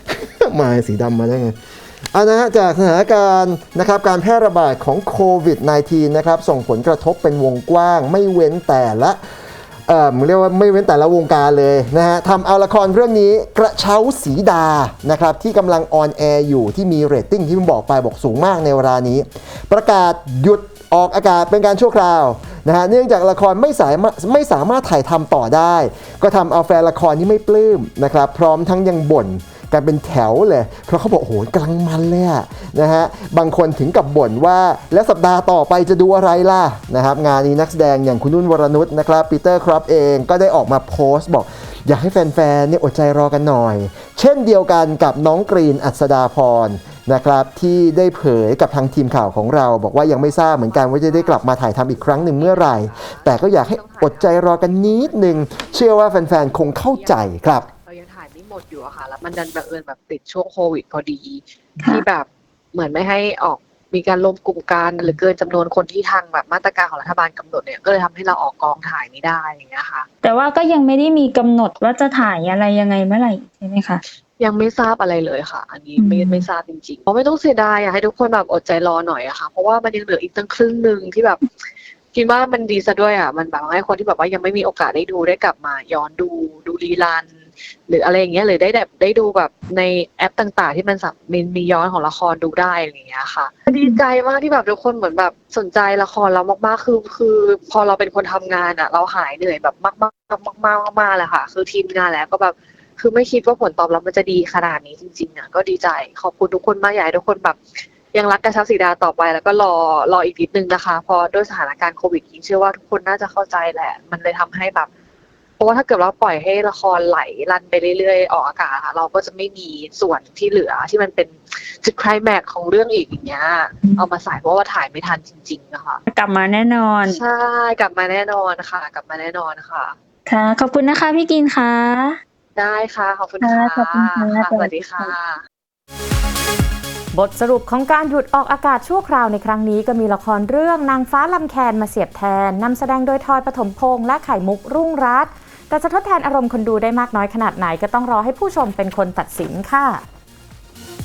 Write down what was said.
มาสีดำมาได้ไงอานะฮะจากสถานการณ์นะครับการแพร่ระบาดของโควิด -19 นะครับส่งผลกระทบเป็นวงกว้าง ไม่เว้นแต่ละเอ่อเรียกว่าไม่เว้นแต่ละวงการเลยนะฮะทำเอาละครเรื่องนี้กระเช้าสีดานะครับที่กำลังออนแอร์อยู่ที่มีเรตติ้งที่ผมบอกไปบอกสูงมากในเวลานี้ ประกาศหยุด ออกอากาศเป็นการชั่วคราวนะฮะเนื่องจากละครไม่สามารถไม่สามารถถ่ายทำต่อได้ ก็ทำเอาแฟนละครที่ไม่ปลื้มนะครับพร้อมทั้งยังบ่นกันเป็นแถวเลย เพราะเขาบอกโอ้โหกำลังมันเลยนะฮะบางคนถึงกับบ่นว่าแล้วสัปดาห์ต่อไปจะดูอะไรล่ะนะครับงานนี้นักแสดงอย่างคุณนุ่นวรนุชนะครับปีเตอร์ครับเองก็ได้ออกมาโพสต์บอก อยากให้แฟนๆเนี่ยอดใจรอกันหน่อย เช่นเดียวกันกับน้องกรีนอัศดาพร นะครับที่ได้เผยกับทางทีมข่าวของเรา บอกว่ายังไม่ทราบเหมือนกันว่าจะได้กลับมาถ่ายทำอีกครั้งหนึ่งเมื่อไหร่ แต่ก็อยากให้อดใจรอกันนิดนึง เชื่อว่าแฟนๆ คงเข้าใจครับเรายังถ่ายไม่หมดอยู่อะค่ะ แล้วมันดันบังเอิญแบบติดช่วงโควิดพอดี ที่แบบเหมือนไม่ให้ออกมีการรวมกลุ่มกันหรือเกินจำนวนคนที่ทางแบบมาตรการของรัฐบาลกำหนดเนี่ยก็เลยทำให้เราออกกองถ่ายไม่ได้อย่างเงี้ยค่ะ แต่ว่าก็ยังไม่ได้มีกำหนดว่าจะถ่ายอะไรยังไงเมื่อไหร่ใช่ไหมคะ ยังไม่ทราบอะไรเลยค่ะ อันนี้ไม่อืมไม่ทราบจริงๆเพราะไม่ต้องเสียดายอยากให้ทุกคนแบบอดใจรอหน่อยอะค่ะ เพราะว่ามันยังเหลืออีกตั้งครึ่งหนึ่งที่แบบคิดว่ามันดีซะด้วยอะมันแบบให้คนที่แบบว่ายังไม่มีโอกาสได้ดูได้กลับมา ย้อนดูดูรีลัน หรืออะไรอย่างเงี้ยหรือได้แบบได้ดูแบบในแอปต่างๆ ที่มันสามมีมีย้อนของละครดูได้อะไรอย่างเงี้ยค่ะดีใจมากที่แบบทุกคนเหมือนแบบสนใจละครเรามากๆคือคือ พอเราเป็นคนทำงานอะเราหายเหนื่อยแบบมากๆมากๆมากๆเลยค่ะ คือทีมงานแล้วก็แบบ คือไม่คิดว่าผลตอบรับมันจะดีขนาดนี้จริงๆอะก็ดีใจขอบคุณทุกคนมากอยากให้ทุกคนแบบ ยังรักกระชับสีดาต่อไป แล้วก็รอรออีกนิดนึงนะคะเพอด้วยสถานการณ์โควิดยิงเชื่อว่าทุกคนน่าจะเข้าใจแหละ มันเลยทำให้แบบ เพราะว่าถ้าเกิดเราปล่อยให้ละครไหลรันไปเรื่อยๆ ออกอากาศค่ะเราก็จะไม่มีส่วนที่เหลือที่มันเป็นจุดไคลแม็กซ์ของเรื่องอีกอย่างเงี้ยเอามาใส่เพราะว่าถ่ายไม่ทันจริงๆนะคะกลับมาแน่นอน ใช่กลับมาแน่นอนค่ะ กลับมาแน่นอนค่ะ ค่ะ ขอบคุณนะคะพี่กินค่ะ ได้ค่ะ ขอบคุณค่ะค่ะขอบคุณค่ะค่ะสสวัวัสสดีดีค่ะค่ะ บทสรุปของการหยุดออกอากาศชั่วคราวในครั้งนี้ก็มีละครเรื่องนางฟ้าลำแคนมาเสียบแทนนำแสดงโดยทอยปฐมพงษ์และไข่มุกรุ่งรัตน์แต่จะทดแทนอารมณ์คนดูได้มากน้อยขนาดไหนก็ต้องรอให้ผู้ชมเป็นคนตัดสินค่ะ